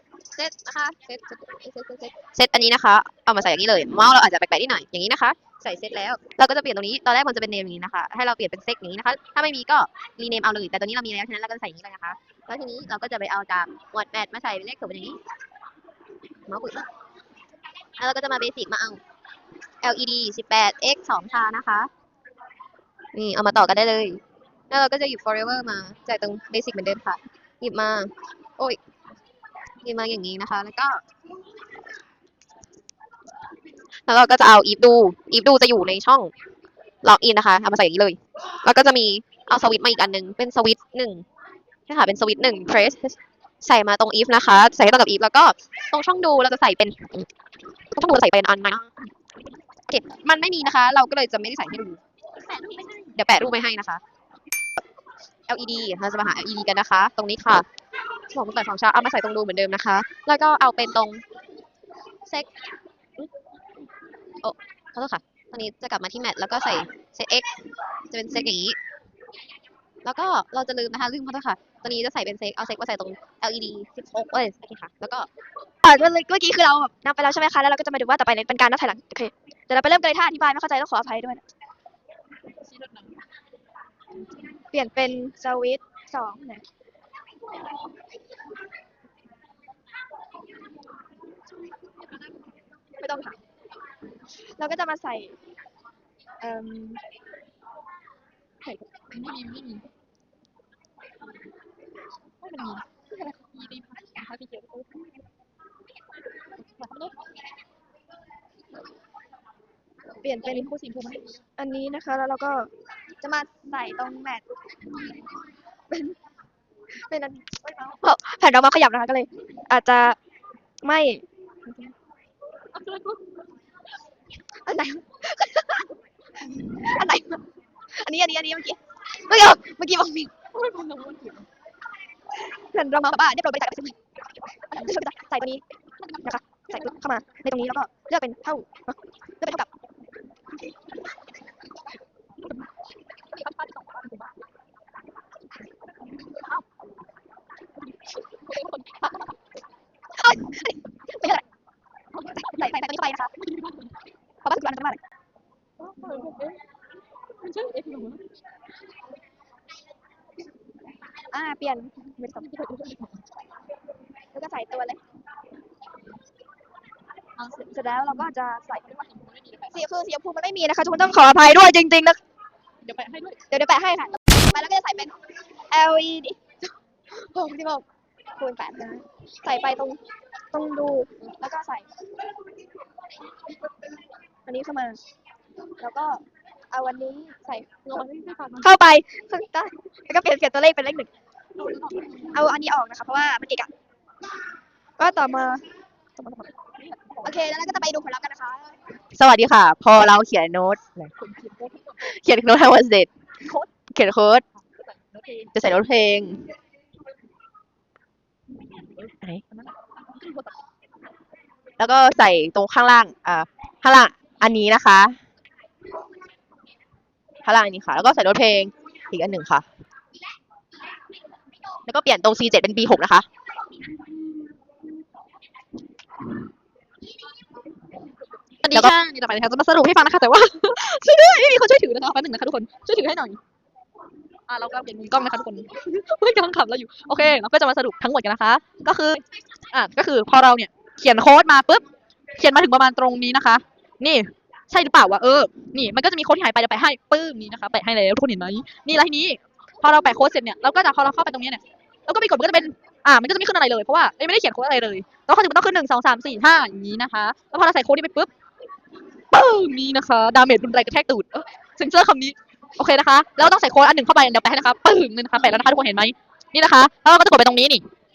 เซตนะคะเซตเซตเซตเซตเซตอันนี้นะคะ เอามาใส่อย่างนี้เลยเมาส์เราอาจจะแปลกๆนิดหน่อยอย่างนี้นะคะ ใส่เซตแล้วเราก็จะเปลี่ยนตรงนี้ตอนแรกมันจะเป็นเนมอย่างนี้นะคะ ให้เราเปลี่ยนเป็นเซตอย่างนี้นะคะ ถ้าไม่มีก็รีเนมเอาเลยแต่ตอนนี้เรามีแล้วฉะนั้นเราก็ใส่อย่างนี้เลยนะคะแล้วทีนี้เราก็จะไปเอาจากวอดแมทมาใส่เป็นเลขสูงอย่างนี้เมาส์ปุ่นแล้วเราก็จะมาเบสิกมาเอา LED 18 x 2ชานะคะนี่เอามาต่อกันได้เลย แล้วเราก็จะหยิบ forever มาจากตรง basic เหมือนเดิมค่ะ หยิบมา โอ้ย หยิบมาอย่างนี้นะคะ แล้วก็ แล้วเราก็จะเอา if do if do จะอยู่ในช่อง log in นะคะ เอามาใส่อย่างนี้เลย แล้วก็จะมีเอาสวิตมาอีกอันหนึง เป็นสวิตหนึ่งใช่ค่ะ เป็นสวิตหนึ่ง press ใส่มาตรง if นะคะ ใส่ให้ตรงกับ if แล้วก็ตรงช่องดูเราจะใส่เป็นตรงช่องดูใส่เป็นอันไหนโอเค มันไม่มีนะคะ เราก็เลยจะไม่ได้ใส่ให้ดู เดี๋ยวแปะรูปไว้ให้นะคะ LED เราจะมาหา LED กันนะคะ ตรงนี้ค่ะสองแต่สองชาเอามาใส่ตรงรูเหมือนเดิมนะคะ แล้วก็เอาเป็นตรงเซ็กโอ้ขอโทษค่ะตอนนี้จะกลับมาที่แมทแล้วก็ใส่เซต X จะเป็นเซตอย่างนี้ แล้วก็เราจะลืมนะคะลืมขอโทษค่ะ ตัวนี้จะใส่เป็นเซ็ก เอาเซ็กมาใส่ตรง LED 16เอ้ยโอเคค่ะ แล้วก็อ่าเมื่อเมื่อกี้คือเราแบบนับไปแล้วใช่ไหมคะ แล้วเราก็จะมาดูว่าต่อไปเนี่ยเป็นการนับถอยหลัง โอเค เดี๋ยวเราไปเริ่มกันเลยถ้าอธิบายไม่เข้าใจต้องขออภัยด้วยนะเปลี่ยนเป็นสวิตช์สองนะไม่ต้องค่ะเราก็จะมาใส่เอ่มใส่ไม่มีไม่มีไม่มันมีมีดีพักนะคะพี่เกียวมาทำเลยเปลี่ยนเป็เป็นนคู่สีชมพูไหมอันนี้นะคะ แล้วเราก็ จะมาใส่ตรงแมทเป็นเป็นอันเพราะแผ่นเรามาขยับนะคะก็เลย อาจจะไม่อันไหนอันไหนอันนี้อันนี้อันนี้เมื่อกี้เมื่อกี้เมื่อกี้บอกมีไม่เป็นน้ำมันแผ่นเรามาบ้าเรียบร้อยไปใส่กับใส่ตัวนี้นะคะใส่เข้ามาในตรงนี้แล้วก็เลือกเป็นเท่าเนอะเลือกเป็นเท่ากับ ไม่ใช่ใส่ใส่ใส่ตัวนี้เข้าไปนะคะเพราะว่าสุดอันจะมาเอ็นูอ่า เปลี่ยนเป็นสองแล้วก็ใส่ตัวเลยเสร็จแล้วเราก็จะใส่สีคือสีชมพูมันไม่มีนะคะทุกคนต้องขออภัยด้วยจริงๆนะเดี๋ยวแปะให้ด้วยเดี๋ยวเดี๋ยวแปะให้ค่ะไปแล้วก็จะใส่เป็น LED หกสิบหก คูณแปดนะใส่ไปตรงตรงดูแล้วก็ใส่ อันนี้เข้ามา แล้วก็เอาวันนี้ใส่งอไม่ไม่ฟังเข้าไปข้างใต้แล้วก็เปลี่ยนเปลี่ยนตัวเลขเป็นเลขหนึ่งเอาอันนี้ออกนะคะเพราะว่ามันเกะกะก็ต่อมาโอเคแล้วเราก็จะไปดูผลลัพธ์กันนะคะ สวัสดีค่ะ พอเราเขียนโน้ตคนเขียนโค้ดเขียนโน้ตให้วันเสร็จโค้ดเขียนโค้ดโน้ตเองจะใส่โน้ตเพลง ไหนแล้วก็ใส่ตรงข้างล่างอ่าข้างล่างอันนี้นะคะข้างล่างอันนี้ค่ะ แล้วก็ใส่โน้ตเพลงอีกอันหนึ่งค่ะ แล้วก็เปลี่ยนตรง C7 เป็น B6 นะคะ อันนี้ค่ะนี่ต่อไปนะคะจะมาสรุปให้ฟังนะคะ แต่ว่า ช่วยด้วยไม่มีคนช่วยถือนะคะแป๊บหนึงนะคะทุกคน ช่วยถือให้หน่อย อ่าเราก็เปลี่ยนมุมกล้องนะคะทุกคน เพื่อนกำลังขับเราอยู่ โอเค เราก็จะมาสรุปทั้งหมดกันนะคะ ก็คือ อ่าก็คือพอเราเนี่ย เขียนโค้ดมาปุ๊บ เขียนมาถึงประมาณตรงนี้นะคะ นี่ ใช่หรือเปล่าวะ เออ นี่ มันก็จะมีโค้ดที่หายไปเดี๋ยวแปะให้ ปื้มนี่นะคะ แปะให้แล้วทุกคนเห็นไหมนี่แล้วทีนี้ พอเราแปะโค้ดเสร็จเนี่ย เราก็จะพอเราเข้าไปตรงนี้เนี่ย เราก็ไปกดมันก็จะเป็น อ่า มันก็จะไม่ขึ้นอะไรเลย เพราะว่าเอ้ยไม่ได้เขียนโค้ดอะไรเลยแล้วเขาถึงมันต้องขึ้นหนึ่งสองสามสี่ห้าอย่างนี้นะคะ แล้วพอเราใส่โค้ดนี้ไปปุ๊บปึ้งนี่นะคะ ดาเมจรุนแรงกระแทกตูดเออเซ็นเซอร์คำนี้ โอเคนะคะ แล้วต้องใส่โค้ดอันหนึ่งเข้าไปเดี๋ยวแปะให้นะคะปึ้งนี่นะคะแปะแล้วนะคะทุกคนเห็นไหมนี่นะคะแล้วเราก็จะกดไปตรงนี้นี่